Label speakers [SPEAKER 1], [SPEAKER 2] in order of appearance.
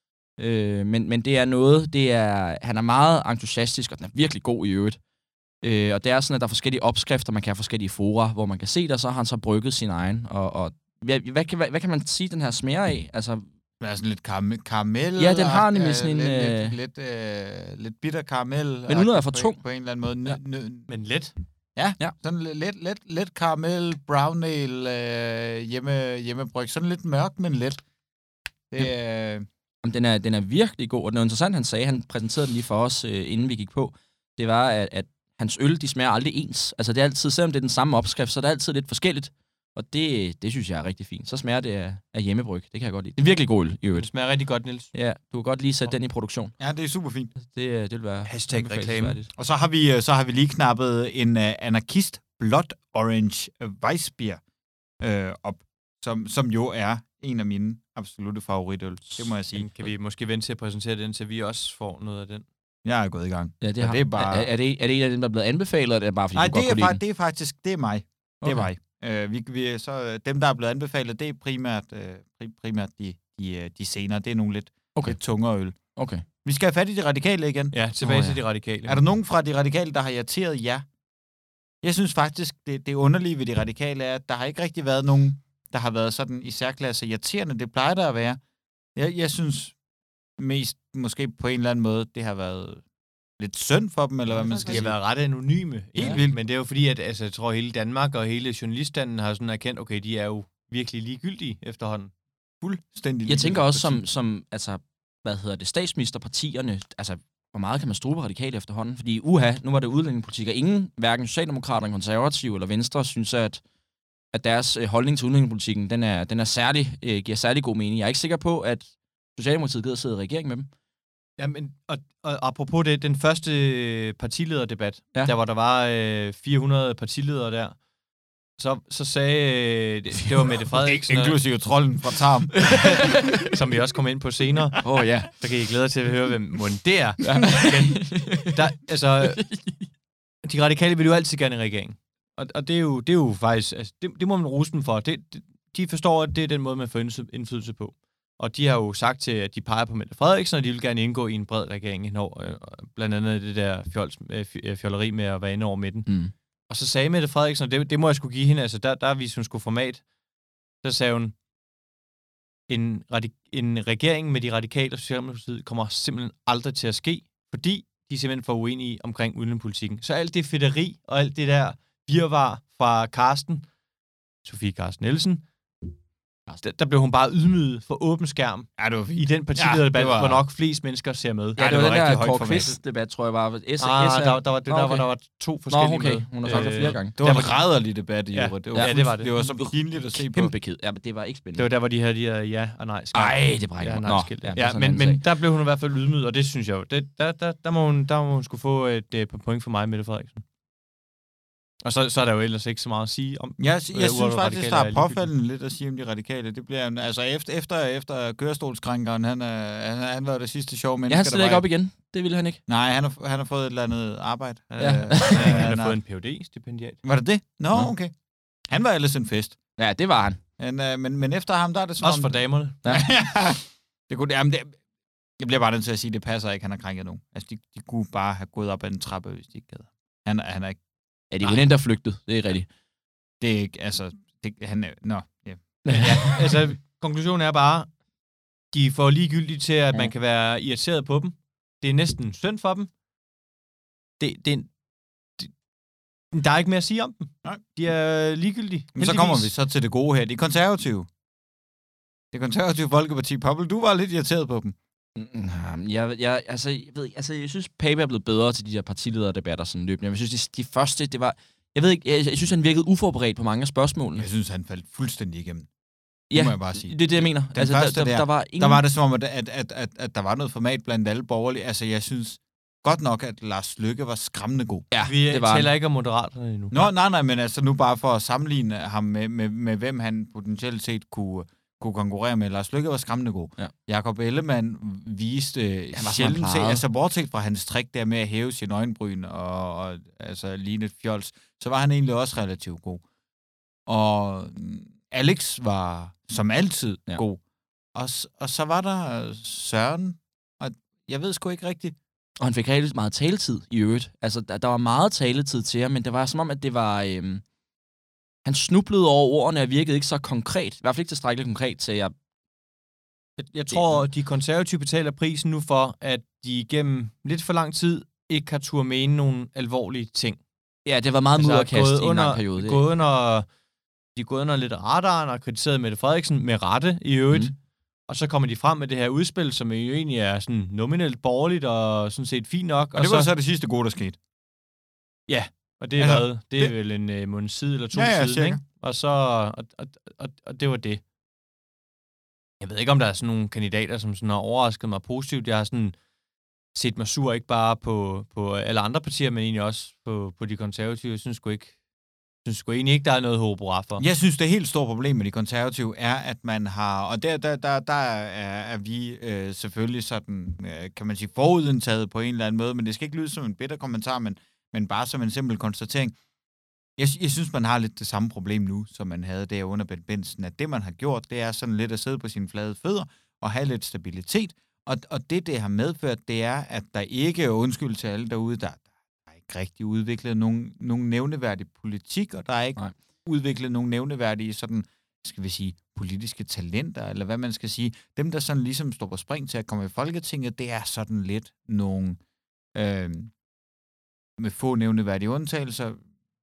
[SPEAKER 1] Øh, men, men det er noget, det er, han er meget entusiastisk, og den er virkelig god i øvrigt. Øh, og det er sådan, at der er forskellige opskrifter, man kan have forskellige fora, hvor man kan se det, og så har han så brygget sin egen. Og, og hvad, hvad, kan, hvad, hvad kan man sige, den her smager af? Altså,
[SPEAKER 2] Den er sådan lidt karam- karamel.
[SPEAKER 1] Ja, den har
[SPEAKER 2] og,
[SPEAKER 1] nemlig
[SPEAKER 2] øh,
[SPEAKER 1] sådan en,
[SPEAKER 2] Lidt, lidt, lidt, øh, lidt bitter karamel.
[SPEAKER 1] Men uden at være for
[SPEAKER 2] på en-
[SPEAKER 1] tung.
[SPEAKER 2] På en eller anden måde. Nø,
[SPEAKER 1] Ja.
[SPEAKER 2] nø,
[SPEAKER 3] Men let.
[SPEAKER 2] sådan lidt, lidt, lidt, lidt karamel, brown ale, øh, hjemme, hjemmebryg. Sådan lidt mørk, men let. Det, øh,
[SPEAKER 1] Jamen, den er, den er virkelig god, og den er interessant, han sagde, han præsenterede den lige for os, øh, inden vi gik på, det var, at, at hans øl, de smager aldrig ens. Altså, det er altid, selvom det er den samme opskrift, så er det altid lidt forskelligt. Og det, det synes jeg er rigtig fint. Så smager det af, af hjemmebryg. Det kan jeg godt lide. Det er virkelig god øl, i
[SPEAKER 3] Det
[SPEAKER 1] øvrigt.
[SPEAKER 3] smager rigtig godt, Niels.
[SPEAKER 1] Ja, du kan godt lige sætte den i produktion.
[SPEAKER 2] ja, det er super fint.
[SPEAKER 1] Det, øh, det vil være...
[SPEAKER 3] Hashtag
[SPEAKER 1] anbefalesværdigt.
[SPEAKER 2] Og så har vi, øh, så har vi lige knappet en øh, anarkist blot orange øh, weissbier øh, op, som, som jo er en af mine absolutte favoritøl. Det må jeg sige.
[SPEAKER 3] Den kan vi måske vente til at præsentere den, til vi også får noget af den.
[SPEAKER 2] Jeg er gået i gang.
[SPEAKER 1] Ja, det,
[SPEAKER 2] Og
[SPEAKER 1] har,
[SPEAKER 2] det er bare-
[SPEAKER 1] er, er, det, er det en af dem, der er blevet anbefalet, eller er det bare, fordi
[SPEAKER 2] Nej,
[SPEAKER 1] du godt
[SPEAKER 2] det
[SPEAKER 1] kunne
[SPEAKER 2] er,
[SPEAKER 1] lide
[SPEAKER 2] fa-
[SPEAKER 1] den?
[SPEAKER 2] det er faktisk det er mig. Okay. Det er mig.
[SPEAKER 1] Okay.
[SPEAKER 2] Øh, vi, vi, så, øh, dem, der er blevet anbefalet, det er primært, øh, pri- primært de, de, øh, de senere. Det er nogle lidt,
[SPEAKER 1] Okay.
[SPEAKER 2] okay. lidt tungere øl.
[SPEAKER 1] Okay.
[SPEAKER 2] Vi skal have fat i de radikale igen.
[SPEAKER 3] Ja, tilbage
[SPEAKER 1] Åh,
[SPEAKER 3] oh,
[SPEAKER 1] ja.
[SPEAKER 3] til de radikale.
[SPEAKER 2] Er der nogen fra de radikale, der har irriteret jer? Jeg synes faktisk, det, det underlige ved de radikale er, at der har ikke rigtig været nogen, der har været sådan i særklasse irriterende. Det plejer der at være. Jeg, jeg synes mest, måske på en eller anden måde, det har været lidt synd for dem, eller hvad man skal
[SPEAKER 3] De har
[SPEAKER 2] sige.
[SPEAKER 3] været ret anonyme.
[SPEAKER 2] Helt
[SPEAKER 3] Ja.
[SPEAKER 2] vildt.
[SPEAKER 3] Men det er jo fordi, at altså, jeg tror, hele Danmark og hele journaliststanden har sådan erkendt, okay, de er jo virkelig ligegyldige efterhånden.
[SPEAKER 2] Fuldstændig
[SPEAKER 1] Jeg tænker også som, som altså, hvad hedder det, statsministerpartierne, altså, hvor meget kan man strube radikale efterhånden? Fordi uha, nu var det udlændingepolitik, og ingen, hverken Socialdemokrater, Konservative eller Venstre, synes, at, at deres øh, holdning til udlændingepolitikken, den, er, den er særlig, øh, giver særlig god mening. Jeg er ikke sikker på, at Socialdemokratiet gider sidde i regering med dem.
[SPEAKER 3] Jamen, og, og apropos det, den første øh, partilederdebat,
[SPEAKER 1] Ja.
[SPEAKER 3] ja. der hvor der var øh, 400 partiledere der, så, så sagde, øh, det, det var Mette Frederiksen, og,
[SPEAKER 2] Inklusive trolden fra Tarm.
[SPEAKER 3] som vi også kommer ind på senere,
[SPEAKER 1] Åh oh, ja.
[SPEAKER 3] så kan I glæde jer til at høre, hvem mund det er.
[SPEAKER 1] ja.
[SPEAKER 3] Der, altså, de radikale vil jo altid gerne i regering. Og, og det, er jo, det er jo faktisk, altså, det, det må man rose dem for. Det, det, de forstår, at det er den måde, man får indfly- indflydelse på. Og de har jo sagt til, at de peger på Mette Frederiksen, og de vil gerne indgå i en bred regering henover. øh, Blandt andet det der fjols, øh, fj- øh, fjolleri med at være inde over midten.
[SPEAKER 1] Mm.
[SPEAKER 3] Og så sagde Mette Frederiksen, og det, det må jeg skulle give hende, altså der, der viste hun skulle format, så sagde hun, en, radik- en regering med de radikale og Socialdemokratiet kommer simpelthen aldrig til at ske, fordi de er simpelthen for uenige omkring udenrigspolitikken. Så alt det fedteri og alt det der virvar fra Karsten, Sofie Karsten Nielsen, der, der blev hun bare ydmyget for åben skærm
[SPEAKER 2] Ja, det var
[SPEAKER 3] i
[SPEAKER 2] fint.
[SPEAKER 3] den partilederdebat,
[SPEAKER 2] det
[SPEAKER 3] ja,
[SPEAKER 2] var-
[SPEAKER 3] var... hvor nok flest mennesker ser med.
[SPEAKER 1] Ja, det var den der Kåre
[SPEAKER 3] format.
[SPEAKER 1] Kvist-debat, tror jeg var. S-
[SPEAKER 3] Ah,
[SPEAKER 1] S-
[SPEAKER 3] der, der var det
[SPEAKER 1] Nå,
[SPEAKER 3] der,
[SPEAKER 1] okay.
[SPEAKER 3] hvor der var to
[SPEAKER 1] Nå,
[SPEAKER 3] forskellige
[SPEAKER 1] okay.
[SPEAKER 3] med.
[SPEAKER 1] Hun har sagt det
[SPEAKER 3] Øh,
[SPEAKER 1] flere gange.
[SPEAKER 2] Det var en ræderlig debat i
[SPEAKER 3] Ja.
[SPEAKER 2] øvrigt. Det
[SPEAKER 3] Ja, det var
[SPEAKER 2] fuld-
[SPEAKER 3] det.
[SPEAKER 2] Det var så pinligt at se på.
[SPEAKER 1] Kæmpe ked. Ja, men det var ikke
[SPEAKER 3] Det
[SPEAKER 1] spændende.
[SPEAKER 3] var der, hvor de havde de her ja og nej skilt.
[SPEAKER 1] Ej, det brækker
[SPEAKER 3] ja,
[SPEAKER 1] mig.
[SPEAKER 3] nej
[SPEAKER 1] Nå,
[SPEAKER 3] skilt.
[SPEAKER 1] ja,
[SPEAKER 3] Ja,
[SPEAKER 1] det er
[SPEAKER 3] ja
[SPEAKER 1] sådan
[SPEAKER 3] men,
[SPEAKER 1] en anden
[SPEAKER 3] men der blev hun i hvert fald ydmyg, og det synes jeg jo. Det, der, der, der, må hun, der må hun skulle få et, øh, et par point for mig, Mette Frederiksen. Og så, så er der jo ellers ikke så meget at sige om.
[SPEAKER 2] Jeg, jeg, jeg
[SPEAKER 3] udover
[SPEAKER 2] synes faktisk,
[SPEAKER 3] radikale
[SPEAKER 2] der
[SPEAKER 3] er
[SPEAKER 2] er
[SPEAKER 3] ligegyldigt.
[SPEAKER 2] påfaldende lidt at sige om de radikale. Det bliver, en- altså efter, efter, efter kørestolskrænkeren, han, er, han, han var det sidste sjove menneske,
[SPEAKER 1] Ja, han
[SPEAKER 2] der
[SPEAKER 1] stiller
[SPEAKER 2] var
[SPEAKER 1] ikke
[SPEAKER 2] i-
[SPEAKER 1] op igen. Det ville han ikke.
[SPEAKER 2] Nej, han har, han har fået et eller andet arbejde. Øh,
[SPEAKER 1] Ja.
[SPEAKER 2] øh,
[SPEAKER 3] Han
[SPEAKER 2] han
[SPEAKER 3] har
[SPEAKER 2] har-
[SPEAKER 3] fået en phd stipendiat
[SPEAKER 2] Var det det? Nå,
[SPEAKER 1] Nå.
[SPEAKER 2] okay. Han var ellers en fest.
[SPEAKER 1] Ja, det var han.
[SPEAKER 2] Men, øh, men, men efter ham, der er det som
[SPEAKER 3] Også
[SPEAKER 2] om-
[SPEAKER 3] for damerne.
[SPEAKER 2] det kunne, jamen, det, jeg bliver bare nødt til at sige, at det passer ikke, han har krænket nogen. Altså, de, de kunne bare have gået op ad en trappe, hvis de ikke gad. Han, er- han er ikke...
[SPEAKER 1] Ja, de kunne nemt have flygtet. Det er rigtigt.
[SPEAKER 2] Det er ikke, altså... Det, han er, nå, ja.
[SPEAKER 3] altså, konklusionen er bare, de får ligegyldigt til, at
[SPEAKER 1] Ja.
[SPEAKER 3] man kan være irriteret på dem. Det er næsten synd for dem. Det, det, er en- det, der er ikke mere at sige om dem.
[SPEAKER 2] Nej.
[SPEAKER 3] De er ligegyldige.
[SPEAKER 2] Men så kommer vi
[SPEAKER 3] heldigvis.
[SPEAKER 2] så til det gode her. De konservative. Det konservative Folkeparti. Poppel, du var lidt irriteret på dem.
[SPEAKER 1] Mm, Jeg, jeg, altså, jeg, ved, ikke, altså, jeg synes, Pape er blevet bedre til de der partilederdebatter sådan løbende. Jeg synes, de, de første, det var... Jeg ved ikke, jeg, jeg synes, han virkede uforberedt på mange af spørgsmålene.
[SPEAKER 2] Jeg synes, han faldt fuldstændig igennem.
[SPEAKER 1] ja,
[SPEAKER 2] må jeg bare sige.
[SPEAKER 1] det er det, jeg mener. Altså,
[SPEAKER 2] Den første
[SPEAKER 1] der, der,
[SPEAKER 2] der,
[SPEAKER 1] der, var ingen...
[SPEAKER 2] Der var det som om, at, at, at, at, at der var noget format blandt alle borgerlige. Altså, jeg synes godt nok, at Lars Lykke var skræmmende god.
[SPEAKER 1] ja,
[SPEAKER 3] Vi
[SPEAKER 1] det var han.
[SPEAKER 3] taler ikke om moderaterne endnu.
[SPEAKER 2] Nå, nej, nej, men altså nu bare for at sammenligne ham med, med, med hvem han potentielt set kunne, kunne konkurrere med. Lars Lykke var skræmmende god.
[SPEAKER 1] Ja.
[SPEAKER 2] Jakob Ellemann viste øh,
[SPEAKER 1] som han
[SPEAKER 2] sjældent til,
[SPEAKER 1] plejede.
[SPEAKER 2] altså bortset fra hans trick der med at hæve sin øjenbryn og, og altså ligne et fjols, så var han egentlig også relativt god. Og mm, Alex var som altid
[SPEAKER 1] Ja.
[SPEAKER 2] ja. god. Og, s- og så var der øh, Søren, og jeg ved sgu ikke rigtigt,
[SPEAKER 1] Og han fik rigtig meget taletid i øvrigt. Altså, der, der var meget taletid til ham, men det var som om, at det var... Øhm, han snublede over ordene og virkede ikke så konkret. I hvert fald ikke tilstrækkeligt konkret til, at jeg...
[SPEAKER 3] Jeg, jeg tror, de konservative betaler prisen nu for, at de igennem lidt for lang tid ikke har tur mene nogle alvorlige ting.
[SPEAKER 1] Ja, det var meget altså, mudderkast
[SPEAKER 3] gået
[SPEAKER 1] i en
[SPEAKER 3] under,
[SPEAKER 1] lang periode.
[SPEAKER 3] Gået under, de er gået under lidt af radaren og kritiseret Mette Frederiksen med rette i øvrigt.
[SPEAKER 1] Mhm.
[SPEAKER 3] Mm. Og så kommer de frem med det her udspil, som jo egentlig er sådan nominelt borgerligt og sådan set fint nok.
[SPEAKER 2] og det var så det sidste gode, der skete.
[SPEAKER 3] Og det
[SPEAKER 2] Altså,
[SPEAKER 3] er, altså, hvad? Det er
[SPEAKER 2] det-
[SPEAKER 3] det, vel en øh, måned side eller to
[SPEAKER 2] Ja, ja,
[SPEAKER 3] siden,
[SPEAKER 2] cirka.
[SPEAKER 3] ikke? Og så... Og, og, og, og det var det. Jeg ved ikke, om der er sådan nogle kandidater, som sådan har overrasket mig positivt. Jeg har sådan set mig sur ikke bare på, på alle andre partier, men egentlig også på, på de konservative. Jeg synes sgu ikke, synes sgu egentlig ikke, der er noget håb for.
[SPEAKER 2] Jeg synes, det helt store problem med de konservative er, at man har... Og der, der, der, der er, er vi øh, selvfølgelig sådan, øh, kan man sige, forudindtaget på en eller anden måde, men det skal ikke lyde som en bitter kommentar, men, men bare som en simpel konstatering. Jeg, sy- jeg synes, man har lidt det samme problem nu, som man havde der under Bent Benson, at det, man har gjort, det er sådan lidt at sidde på sine flade fødder og have lidt stabilitet, Og, og det, det har medført, det er, at der ikke, og undskyld til alle derude, der, der er ikke rigtig udviklet nogen, nogen nævneværdig politik, og der er ikke
[SPEAKER 1] Nej.
[SPEAKER 2] Nej. udviklet nogen nævneværdige sådan, skal vi sige, politiske talenter, eller hvad man skal sige. Dem, der sådan ligesom står på spring til at komme i Folketinget, det er sådan lidt nogle, øh, med få nævneværdige undtagelser,